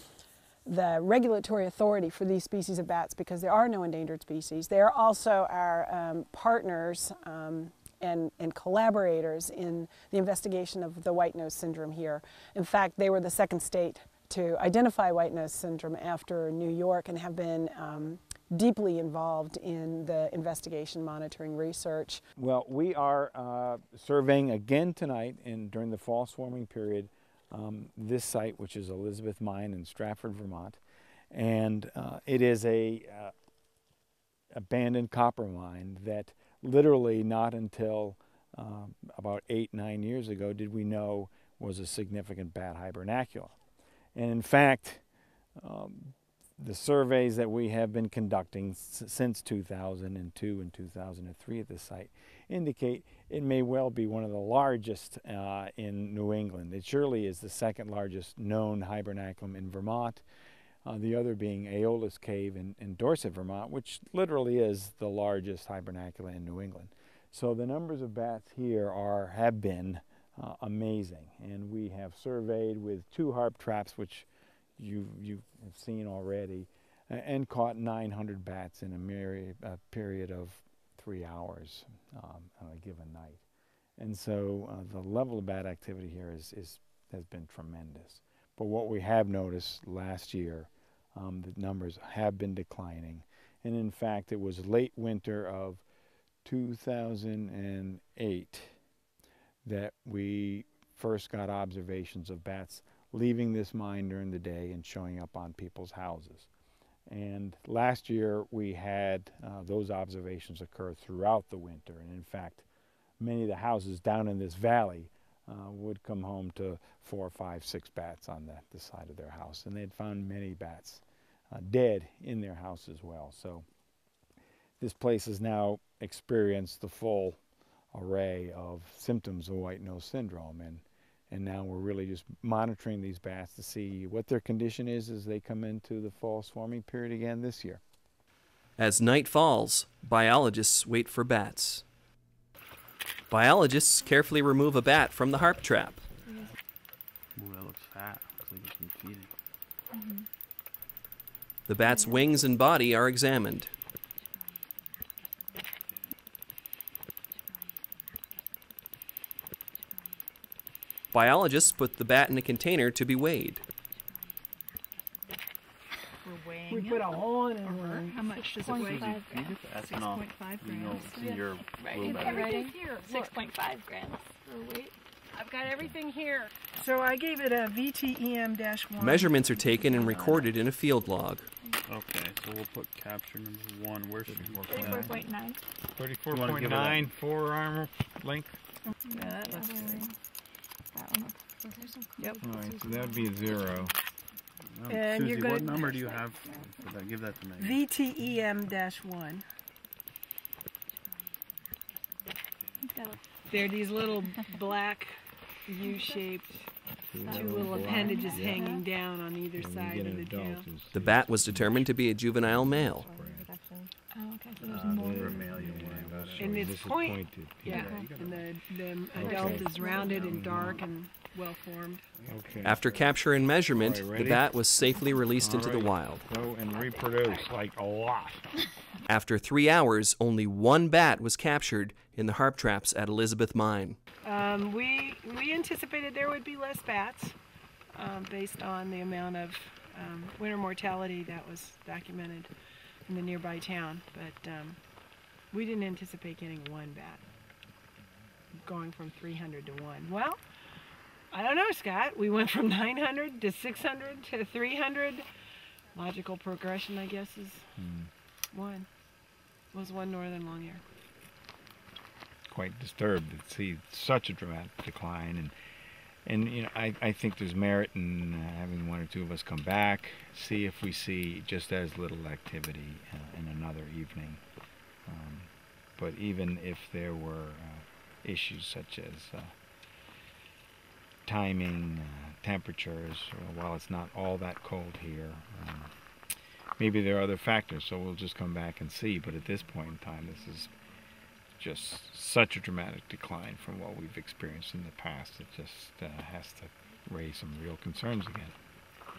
the regulatory authority for these species of bats because there are no endangered species. They are also our um, partners um, and, and collaborators in the investigation of the white nose syndrome here. In fact, they were the second state to identify white nose syndrome after New York and have been um, deeply involved in the investigation, monitoring, research. Well, we are uh, surveying again tonight and during the fall swarming period um, this site, which is Elizabeth Mine in Strafford, Vermont. And uh, it is a uh, abandoned copper mine that literally not until uh, about eight, nine years ago did we know was a significant bat hibernacula. And in fact, um, the surveys that we have been conducting since 2002 and 2003 at the site indicate it may well be one of the largest uh, in New England. It surely is the second largest known hibernaculum in Vermont uh, the other being Aeolus Cave in, in Dorset, Vermont, which literally is the largest hibernacula in New England. So the numbers of bats here are have been uh, amazing, and we have surveyed with two harp traps, which you you have seen already, and caught 900 bats in a, myriad, a period of three hours um, on a given night. And so uh, the level of bat activity here is, is has been tremendous. But what we have noticed last year um, the numbers have been declining. And in fact, it was late winter of 2008 that we first got observations of bats leaving this mine during the day and showing up on people's houses. And last year we had uh, those observations occur throughout the winter. And in fact, many of the houses down in this valley uh, would come home to four, five, six bats on the, the side of their house. And they'd found many bats uh, dead in their house as well. So this place has now experienced the full array of symptoms of white nose syndrome. And, and now we're really just monitoring these bats to see what their condition is as they come into the fall swarming period again this year. As night falls, biologists wait for bats. Biologists carefully remove a bat from the harp trap. Ooh, that looks fat. Looks like it's been feeding. Mm-hmm. The bat's wings and body are examined. Biologists put the bat in a container to be weighed. We're it put a hole in over. it. How much does it weigh? You get the 6.5 you know, grams. in your Right. little everything here. Six point five grams for weight. I've got everything here. So I gave it a VTEM-1. Measurements are taken and recorded in a field log. Okay, so we'll put capture number one. Where should we work on Thirty-four that? point nine. Thirty-four wanna point give it a- nine forearm length. Yeah, that looks good. That one. Yep. All right, so that would be a zero. Um, And Susie, you're what gonna- number do you have for that? Give that to me. VTEM-1. They're these little black U-shaped two little appendages hanging down on either side of the tail. The bat was determined to be a juvenile male. Oh, okay. So there's Uh, more. for male, you want about it. And it's point, pointed. yeah, and the, the adult is rounded and dark and well formed. Okay. After capture and measurement, All right, the bat was safely released into the wild. Go and reproduce like a lot. After three hours, only one bat was captured in the harp traps at Elizabeth Mine. Um, we we anticipated there would be less bats um, based on the amount of um, winter mortality that was documented in the nearby town, but um, we didn't anticipate getting one bat. Going from 300 to one. Well, I don't know, Scott. We went from 900 to 600 to 300. Logical progression, I guess, is one. Was one northern long ear. Quite disturbed to see such a dramatic decline, and and you know I, I think there's merit in uh, having one or two of us come back, see if we see just as little activity uh, in another evening. Um, but even if there were uh, issues such as uh, timing, uh, temperatures, uh, while it's not all that cold here, um, maybe there are other factors. So we'll just come back and see. But at this point in time, this is just such a dramatic decline from what we've experienced in the past. It just uh, has to raise some real concerns again.